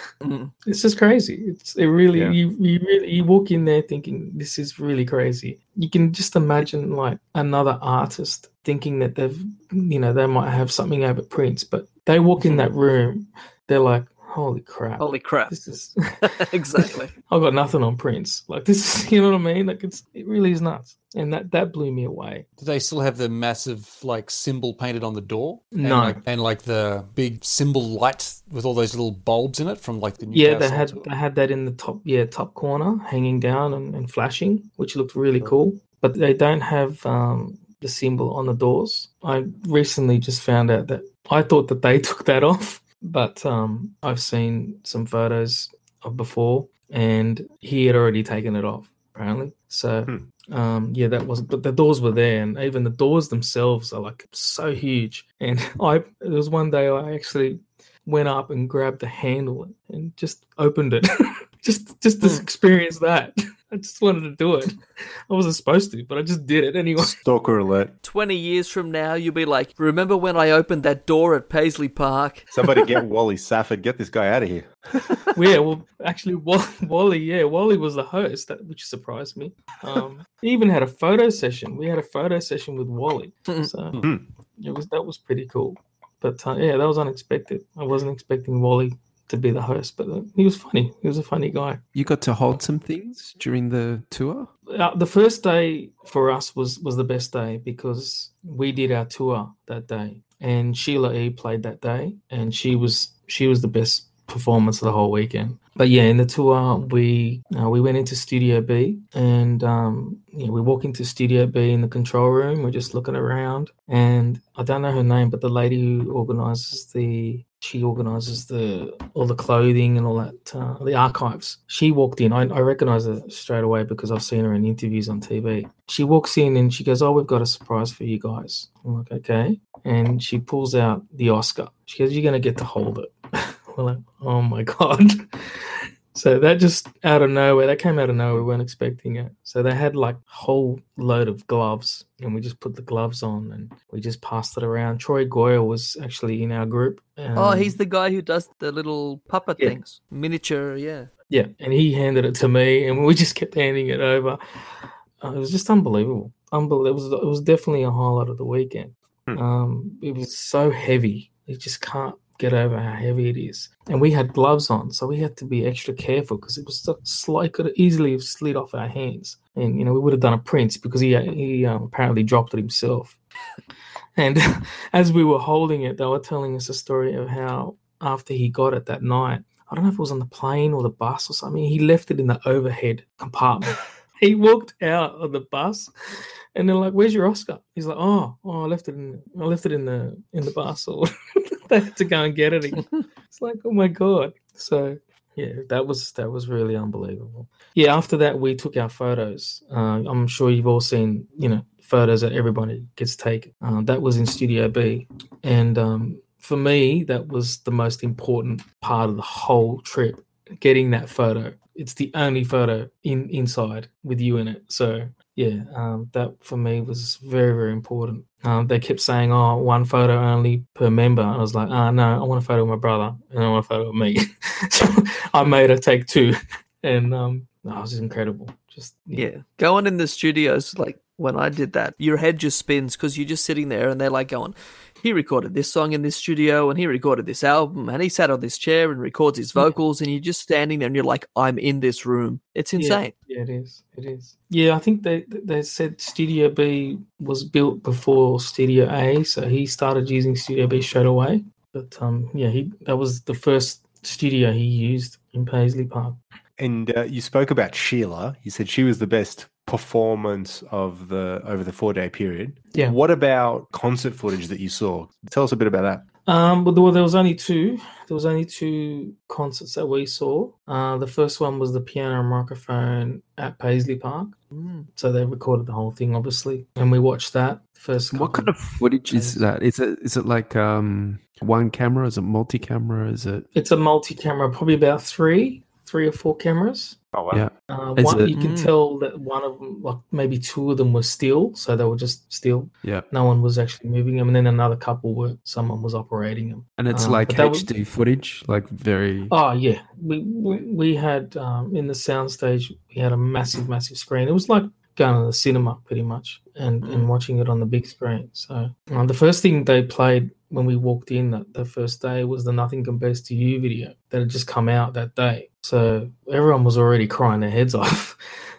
Mm. It's just crazy. It's it really Yeah. you you really you walk in there thinking this is really crazy. You can just imagine like another artist thinking that they've you know they might have something over Prince, but they walk in that room, they're like, holy crap, Holy crap. this is exactly. I've got nothing on Prince. Like this is you know what I mean? Like it's it really is nuts, and that that blew me away. Do they still have the massive like symbol painted on the door? And, No. like, and like the big symbol light with all those little bulbs in it from like the Yeah, they had tour? they had that in the top yeah top corner, hanging down and, and flashing, which looked really cool. But they don't have um, the symbol on the doors. I recently just found out that I thought that they took that off, but um, I've seen some photos of before, and he had already taken it off apparently. So um, yeah, that was. But the doors were there, and even the doors themselves are like so huge. And I there was one day I actually went up and grabbed the handle and just opened it, just just to experience that. I just wanted to do it. I wasn't supposed to, but I just did it anyway. Stalker alert. 20 years from now, you'll be like, remember when I opened that door at Paisley Park? Somebody get Wally Safford. Get this guy out of here. Well, yeah, well, actually, Wally, yeah, Wally was the host, that, which surprised me. Um, he even had a photo session. We had a photo session with Wally, so it was that was pretty cool. But uh, yeah, that was unexpected. I wasn't expecting Wally to be the host, but uh, he was funny. He was a funny guy. You got to hold some things during the tour? Uh, the first day for us was was the best day because we did our tour that day, and Sheila E played that day, and she was she was the best performance of the whole weekend. But yeah, in the tour we uh, we went into Studio B, and um, we walk into Studio B in the control room. We're just looking around, and I don't know her name, but the lady who organizes the she organizes the all the clothing and all that uh, the archives. She walked in. I, I recognize her straight away because i've seen her in interviews on tv she walks in and she goes oh we've got a surprise for you guys. I'm like okay. And she pulls out the oscar. She goes you're going to get to hold it we're like oh my god so that just out of nowhere that came out of nowhere we weren't expecting it so they had like whole load of gloves and we just put the gloves on and we just passed it around troy goyle was actually in our group oh, um, he's the guy who does the little puppet Yeah. things. Miniature, yeah. Yeah, and he handed it to me, and we just kept handing it over. Uh, it was just unbelievable. Unbelievable. It was, it was definitely a highlight of the weekend. Um, it was so heavy. You just can't get over how heavy it is. And we had gloves on, so we had to be extra careful because it was so slight. Could easily have slid off our hands, and you know we would have done a Prince because he he um, apparently dropped it himself. And as we were holding it, they were telling us a story of how after he got it that night, I don't know if it was on the plane or the bus or something, he left it in the overhead compartment. he walked out of the bus and they're like, Where's your Oscar? He's like, Oh, oh, I left it in I left it in the in the bus or they had to go and get it again. It's like, oh my god. So yeah, that was that was really unbelievable. Yeah, after that we took our photos. Uh, I'm sure you've all seen, you know, photos that everybody gets taken. Uh, that was in Studio B, and um, for me, that was the most important part of the whole trip. Getting that photo. It's the only photo in inside with you in it. So yeah, um, that for me was very very important. Um, they kept saying, "Oh, one photo only per member." I was like, "Ah, no, I want a photo of my brother and I want a photo of me." so I made her take two, and um, no, it was incredible. Just Yeah. Going in the studios, like when I did that, your head just spins because you're just sitting there and they're like going, he recorded this song in this studio and he recorded this album and he sat on this chair and records his vocals and you're just standing there and you're like, I'm in this room. It's insane. Yeah, yeah, it is. It is. Yeah, I think they they said Studio B was built before Studio A, so he started using Studio B straight away. But um, yeah, he that was the first studio he used in Paisley Park. And uh, you spoke about Sheila. You said she was the best performance of the over the four day period. Yeah. What about concert footage that you saw? Tell us a bit about that. Um, but there, there was only two. There was only two concerts that we saw. Uh, the first one was the piano and microphone at Paisley Park. Mm. So they recorded the whole thing, obviously, and we watched that first. What kind of footage is that? Is it is it like um one camera? Is it multi camera? Is it It's a multi-camera, probably about three, three or four cameras. Oh wow. yeah? Uh, one, it- you can Mm. tell that one of them, like maybe two of them were still, so they were just still. Yeah. No one was actually moving them, and then another couple were someone was operating them. And it's Um, like but that was- HD footage, like very. Oh yeah, we we, we had um, in the soundstage we had a massive, massive screen. It was like going to the cinema pretty much, and and watching it on the big screen. So um, the first thing they played when we walked in that the first day was the "Nothing Compares to You" video that had just come out that day. So everyone was already crying their heads off